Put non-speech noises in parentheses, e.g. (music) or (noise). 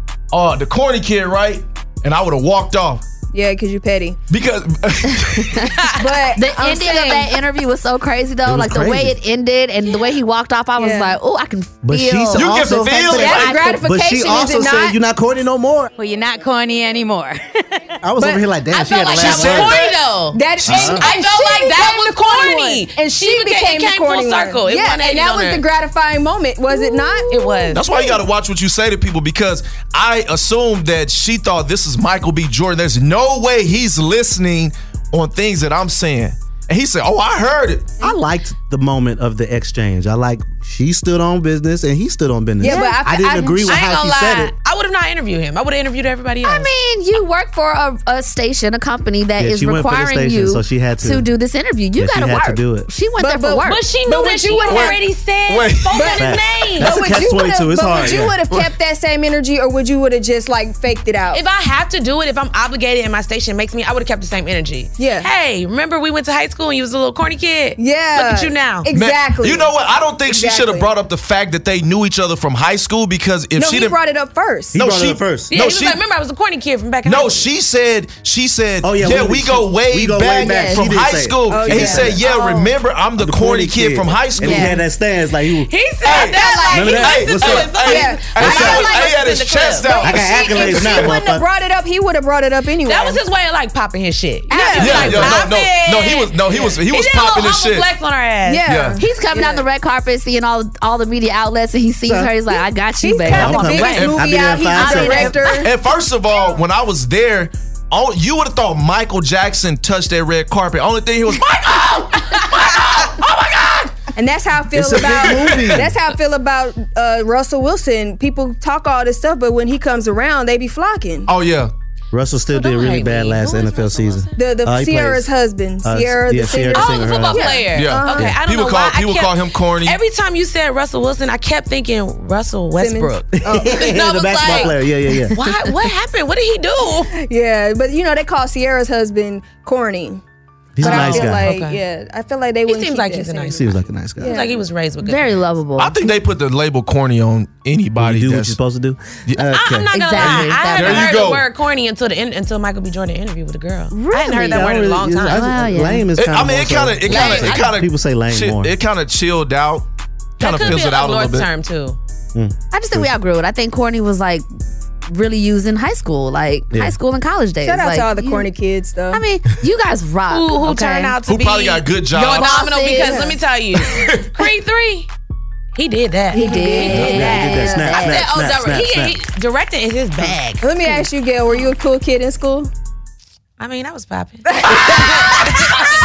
oh, the corny kid, right? And I would have walked off. Yeah, because you petty. (laughs) Because But (laughs) the I'm ending of saying- that interview was so crazy, It though. was Like the way it ended and the way he walked off, I was like, oh, I can feel. But she the also fact but- that I could- But she also said you're not corny no more. Well, you're not corny anymore. (laughs) I was over here like, damn, she had the last word. though. That Uh-huh. and, I and felt she like that became was the corny corny. one. and She she, became- became, it came the full corny one. circle. It Yeah, and 180 that on was her. the gratifying moment, was it not? It was. That's why you got to watch what you say to people because I assumed that she thought this is Michael B. Jordan. There's no way he's listening on things that I'm saying. And he said, oh, I heard it. I liked the moment of the exchange. I like she stood on business and he stood on business. Yeah, but I, didn't agree with I ain't how gonna she lie. said it. I would have not interviewed him. I would have interviewed everybody else. I mean, you work for a, a station, a company that Yeah, is she went for the requiring station, you so she had to. do this interview. You Yeah, she got to had work. to do it. She went there for work. But she knew that you had already said. Wait. spoke out Fact. his name. That's a catch you would've- 22. It's but hard, Would you yeah. would have kept that same energy, or would you would have just like faked it out? If I have to do it, if I'm obligated and my station makes me, I would have kept the same energy. Yeah. Hey, remember we went to high school and you was a little corny kid? Yeah. Look at you now. Man, you know what? I don't think she should have brought up the fact that they knew each other from high school because if No, she he didn't brought it up first. He No, brought it she up first. Yeah, no, he was she like, remember I was a corny kid from back in no, she said she said. Oh yeah, yeah, we- we, go we way go back, way back. from She did high say it. school. Oh, and he yeah. said, yeah, remember I'm the, corny, kid, from high school. And he had that stance like he was. He said that Remember that? Hey, What's hey, up? hey, Yeah. hey, What's so up? he had his chest out. I got accolades now, motherfucker. brought it up, he would have brought it up anyway. That was his way of like popping his shit. Yeah, He was yeah, like, yo, no, "Pop no, it." no, he was- no, he was- he was did a little popping his humble shit. flex on her ass. Yeah. He's coming down the red carpet, seeing all all the media outlets, and he sees her. He's like, "I got you, babe. got I'm the on the biggest way." movie I've been out. there in five I did seconds. it. (laughs) And first of all, when I was there, all, you would have thought Michael Jackson touched that red carpet. Only thing he was And that's how I feel It's a big about movie. that's how I feel about uh, Russell Wilson. People talk all this stuff, but when he comes around, they be flocking. Oh yeah. Russell still did really bad last NFL season. The the Uh, he Sierra's plays- husband, uh, Sierra yeah, the singer. Sierra the singer, her football husband. player. Yeah. Okay, Yeah. I don't People know call- why. I people kept- call him corny. Every time you said Russell Wilson, I kept thinking Russell Westbrook. Oh. (laughs) And I the was basketball like, player. Yeah, yeah, yeah. Why, (laughs) what happened? What did he do? Yeah, but you know they call Sierra's husband corny. He's a but I nice feel guy. like yeah, I feel like they wouldn't. seems keep like that he's a same- He seems like a nice guy. Like he was raised with good Very lovable. I think they put the label corny on anybody. You do what that's- you're supposed to do. I, am not gonna Exactly. lie. I There haven't you heard go. the word corny until the end, until Michael B. Jordan interview with a girl. I hadn't Really? heard that word in a long time. Wow, yeah. Lame is It- kind I mean, it kind of, it kind of, it kind of. People say lame shit, more. It kind of chilled out, kind That of could be fizzled a out a little North bit. term too. I just think we outgrew it. I think corny was like really used in high school, like Yeah. high school and college days. Shout out Like, to all the you- corny kids though. I mean, you guys rock. Who, who okay? turned out to Who be probably got good jobs. your domino? Bosses. Because let me tell you, Creed three, he did that. He did. Yeah, get that snap, I said, snap, oh, snap, direct- snap, he, snap. he- directing is his bag. Let me ask you, Gail, were you a cool kid in school? I mean, I was popping.